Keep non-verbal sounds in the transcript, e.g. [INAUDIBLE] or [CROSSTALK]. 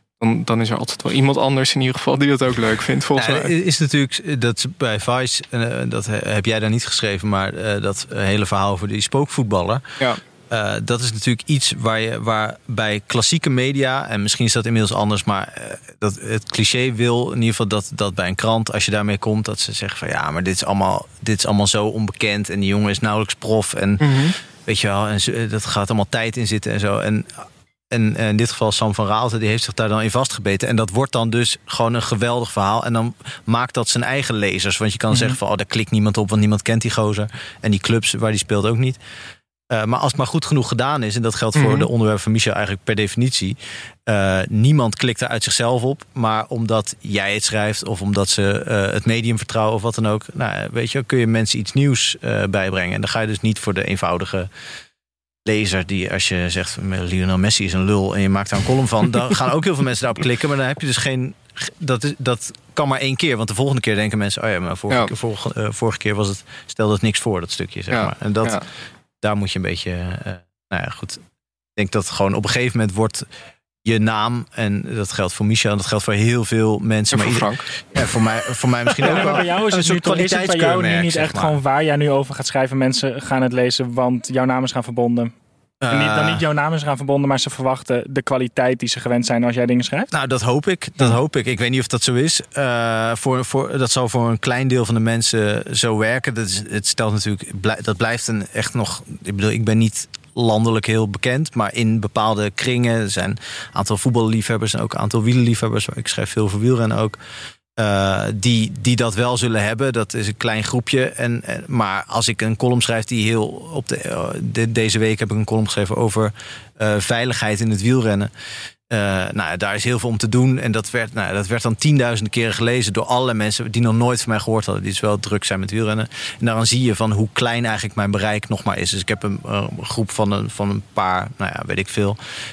dan, dan is er altijd wel iemand anders in ieder geval die dat ook leuk vindt. Volgens ja, mij is natuurlijk dat bij Vice, uh, dat heb jij daar niet geschreven, maar uh, dat hele verhaal over die spookvoetballer. Ja. Uh, dat is natuurlijk iets waar je waar bij klassieke media, en misschien is dat inmiddels anders, maar uh, dat het cliché wil in ieder geval dat, dat bij een krant, als je daarmee komt, dat ze zeggen van ja, maar dit is allemaal, dit is allemaal zo onbekend en die jongen is nauwelijks prof. En mm -hmm. weet je wel, en dat gaat allemaal tijd in zitten en zo. En, en, in dit geval Sam van Raalte, die heeft zich daar dan in vastgebeten. En dat wordt dan dus gewoon een geweldig verhaal. En dan maakt dat zijn eigen lezers. Want je kan mm -hmm. zeggen van, oh, daar klikt niemand op, want niemand kent die gozer. En die clubs waar die speelt ook niet. Uh, maar als het maar goed genoeg gedaan is, en dat geldt voor mm -hmm. de onderwerpen van Michel eigenlijk per definitie. Uh, niemand klikt er uit zichzelf op, maar omdat jij het schrijft of omdat ze uh, het medium vertrouwen of wat dan ook. Nou, weet je, kun je mensen iets nieuws bijbrengen. En dan ga je dus niet voor de eenvoudige lezer die als je zegt Lionel Messi is een lul en je maakt daar een column van, dan [LAUGHS] gaan ook heel veel mensen daarop klikken, maar dan heb je dus geen. Dat, is, dat kan maar één keer, want de volgende keer denken mensen: oh ja, maar vorige, ja. keer, vorige, vorige keer was het, stelde het niks voor, dat stukje. Zeg ja. maar. En dat, ja daar moet je een beetje. Uh, nou ja, goed. Ik denk dat gewoon op een gegeven moment wordt je naam. En dat geldt voor Michel en dat geldt voor heel veel mensen. En maar voor ieder, Frank. Ja, voor mij, voor mij misschien ook wel. bij jou is het, nu, toch, is het bij jou nu niet echt maar. gewoon waar jij nu over gaat schrijven. Mensen gaan het lezen, want jouw naam is gaan verbonden. Uh, en niet, dan niet jouw naam is gaan verbonden, maar ze verwachten de kwaliteit die ze gewend zijn als jij dingen schrijft? Nou, dat hoop ik. Dat hoop ik. Ik weet niet of dat zo is. Uh, voor, voor, dat zal voor een klein deel van de mensen zo werken. Dat, is, het stelt natuurlijk, dat blijft een echt nog. Ik bedoel, ik ben niet landelijk heel bekend, maar in bepaalde kringen zijn een aantal voetballiefhebbers en ook een aantal wielerliefhebbers. Ik schrijf veel voor wielrennen ook. Uh, die, die dat wel zullen hebben. Dat is een klein groepje. En, maar als ik een column schrijf die heel op de, de, deze week heb ik een column geschreven over uh, veiligheid in het wielrennen. Nou, daar is heel veel om te doen. En dat werd, nou, dat werd dan tienduizenden keren gelezen door alle mensen die nog nooit van mij gehoord hadden. Die dus wel druk zijn met wielrennen. En daaraan zie je van hoe klein eigenlijk mijn bereik nog maar is. Dus ik heb een, een groep van een, van een paar, nou ja, weet ik veel